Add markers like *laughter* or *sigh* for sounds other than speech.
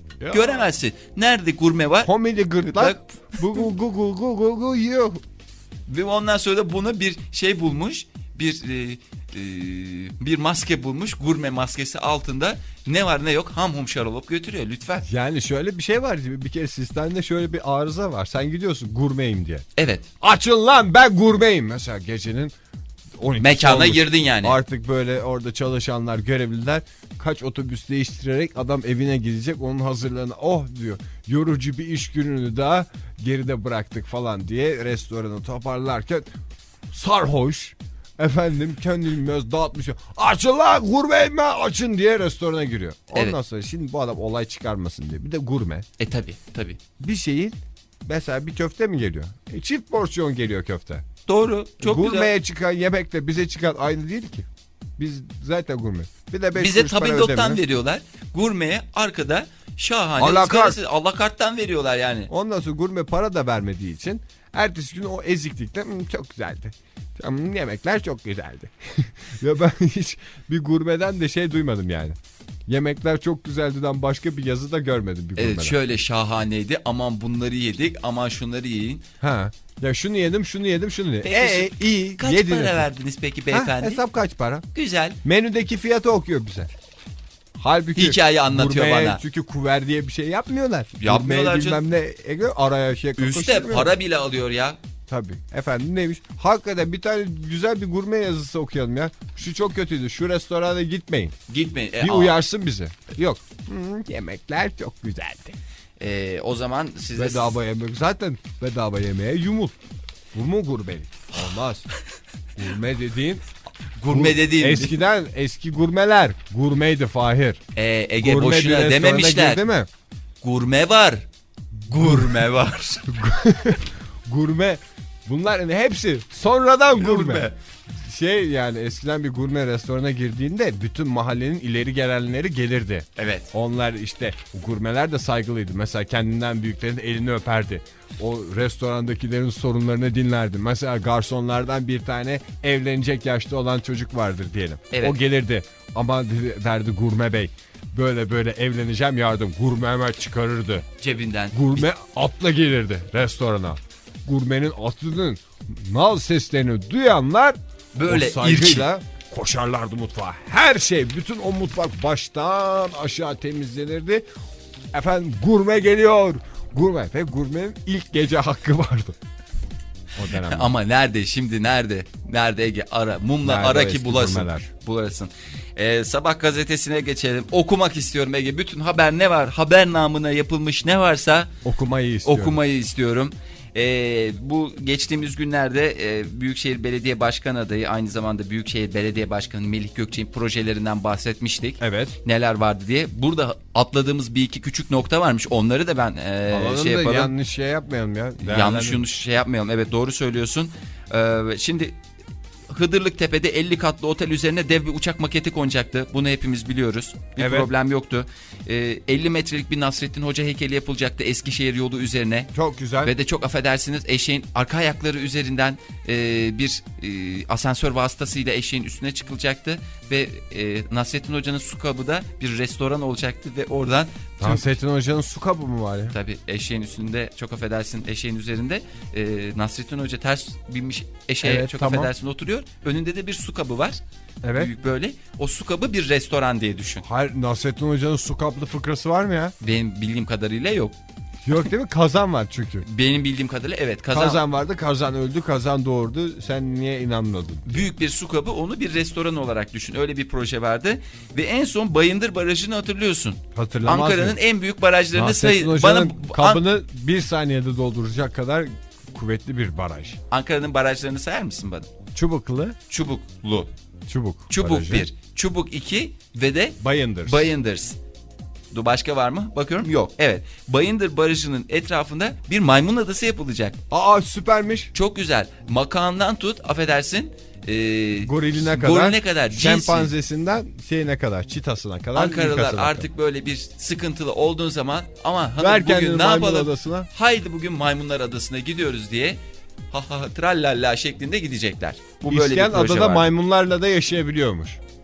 Ya. Göremezsin. Nerede gurme var? Homili gırtlak Gırtlak. bu gu gu gu gu gu gu yiyor. Ve ondan sonra da buna bir şey bulmuş. Bir e, e, bir maske bulmuş. Gurme maskesi altında ne var ne yok ham hum şarolop götürüyor lütfen. Yani şöyle bir şey var bir kere sistemde şöyle bir arıza var. Sen gidiyorsun gurmeyim diye. Evet. Açın lan ben gurmeyim. Mesela gecenin 12'si Mekana olmuş. girdin yani. Artık böyle orada çalışanlar, görevliler kaç otobüs değiştirerek adam evine gidecek. Onun hazırlığına oh diyor. Yorucu bir iş gününü daha geride bıraktık falan diye restoranı toparlarken sarhoş efendim kendini biraz dağıtmış. Açın lan gurmeyim ben açın diye restorana giriyor. Ondan Evet. sonra şimdi bu adam olay çıkarmasın diye. Bir de gurme E tabi tabi. bir şeyin mesela bir köfte mi geliyor? E, çift porsiyon geliyor köfte. Doğru. Çok Gurmeye güzel. çıkan yemekle bize çıkan aynı değil ki. Biz zaten gurme. Bir de beş Bize kuruş para tabildottan ödemiyor. veriyorlar. Gurmeye arkada şahane Alakart. ıskarası alakarttan veriyorlar yani. Ondan sonra gurme para da vermediği için ertesi gün o eziklikte "Hmm, çok güzeldi. Hmm, Yemekler çok güzeldi. *laughs* ya ben hiç bir gurmeden de şey duymadım yani. Yemekler çok güzeldiden başka bir yazı da görmedim bir gurmeden. Evet şöyle şahaneydi. Aman bunları yedik. Aman şunları yiyin. Ha. Ya şunu yedim, şunu yedim, şunu yedim. Peki, E, iyi, Kaç yediniz. para verdiniz peki Ha, beyefendi? hesap kaç para? Güzel. Menüdeki fiyatı okuyor bize. Halbuki Hikaye anlatıyor gurmeye bana. Çünkü kuver diye bir şey yapmıyorlar. Yapmıyorlar Gurmeye canım. bilmem ne ege araya şey Üste koşturmuyor. para bile alıyor ya. Tabii. Efendim neymiş? Hakikaten bir tane güzel bir gurme yazısı okuyalım ya. Şu çok kötüydü. Şu restorana gitmeyin. Gitmeyin. E, Bir aa, uyarsın bizi. Yok. Hmm, yemekler çok güzeldi. e, o zaman size Bedava yemek. Zaten bedava yemeğe yumul. Bu mu gurmelik? *laughs* Olmaz. gurme dediğin gurme dediğim. Eskiden eski gurmeler gurmeydi Fahir. E, Ege Gurme bir boşuna restorana dememişler. girdi mi? Gurme var. Gurme var. *laughs* Gurme. Bunların hepsi sonradan gurme. Gurme. Şey yani eskiden bir gurme restorana girdiğinde bütün mahallenin ileri gelenleri gelirdi. evet. Onlar işte gurmeler de saygılıydı. Mesela kendinden büyüklerin elini öperdi. O restorandakilerin sorunlarını dinlerdi. Mesela garsonlardan bir tane evlenecek yaşta olan çocuk vardır diyelim. Evet. O gelirdi. Aman dedi- derdi gurme bey. Böyle böyle evleneceğim yardım. Gurme hemen çıkarırdı. Cebinden. Gurme atla gelirdi restorana. Gurmenin atının nal seslerini duyanlar Böyle o saygıyla koşarlardı mutfağa. Her şey bütün o mutfak baştan aşağı temizlenirdi. Efendim gurme geliyor. Gurme ve gurmenin ilk gece hakkı vardı. O dönemde. *laughs* Ama nerede şimdi nerede? Nerede Ege? Ara. Mumla Nerede ara o ki eski bulasın. gurmeler? Bulasın. Ee, sabah gazetesine geçelim. Okumak istiyorum Ege. Bütün haber ne var? Haber namına yapılmış ne varsa Okumayı istiyorum. okumayı istiyorum. Ee, bu geçtiğimiz günlerde e, Büyükşehir Belediye Başkan adayı aynı zamanda Büyükşehir Belediye Başkanı Melih Gökçek'in projelerinden bahsetmiştik. Evet. Neler vardı diye. Burada atladığımız bir iki küçük nokta varmış. Onları da ben e, Alalım şey da yapalım. yanlış şey yapmayalım ya. Yanlış yanlış şey yapmayalım. Evet doğru söylüyorsun. Ee, şimdi Hıdırlık Tepe'de 50 katlı otel üzerine dev bir uçak maketi konacaktı. Bunu hepimiz biliyoruz. Bir Evet. problem yoktu. Ee, 50 metrelik bir Nasrettin Hoca heykeli yapılacaktı Eskişehir yolu üzerine. Çok güzel. Ve de çok affedersiniz eşeğin arka ayakları üzerinden e, bir e, asansör vasıtasıyla eşeğin üstüne çıkılacaktı. Ve e, Nasrettin Hoca'nın su kabı da bir restoran olacaktı ve oradan tüm- Nasrettin Hoca'nın su kabı mı var ya? Tabii eşeğin üstünde çok affedersin eşeğin üzerinde e, Nasrettin Hoca ters binmiş eşeğe Evet, çok tamam. affedersin oturuyor. Önünde de bir su kabı var. Evet. Büyük böyle. O su kabı bir restoran diye düşün. Hayır Nasrettin Hoca'nın su kaplı fıkrası var mı ya? Benim bildiğim kadarıyla yok. Yok değil mi? Kazan var çünkü. Benim bildiğim kadarıyla evet kazan, Kazan, vardı, kazan öldü, kazan doğurdu. Sen niye inanmadın? büyük bir su kabı onu bir restoran olarak düşün. Öyle bir proje vardı. Ve en son Bayındır Barajı'nı hatırlıyorsun. Hatırlamaz Ankara'nın mı? en büyük barajlarını Nasrettin sayı. Hoca'nın An- kabını bir saniyede dolduracak kadar kuvvetli bir baraj. Ankara'nın barajlarını sayar mısın bana? Çubuklu, Çubuklu. çubuk. Çubuk barajı. 1, Çubuk 2 ve de Bayındır. Bayınders. Dur başka var mı? Bakıyorum yok. Evet. Bayındır Barajı'nın etrafında bir maymun adası yapılacak. Aa süpermiş. Çok güzel. Makandan tut affedersin. ee, Goriline kadar. Goriline kadar. cinsi. Şempanzesinden şeyine kadar, çitasına kadar. Ankaralılar inkasına kadar. artık böyle bir sıkıntılı olduğun zaman ama hanım Ver kendini bugün ne maymun yapalım? adasına. Haydi bugün maymunlar adasına gidiyoruz diye ha ha ha, trallalla şeklinde gidecekler. Bu böyle İsteyen bir proje adada var. maymunlarla da yaşayabiliyormuş.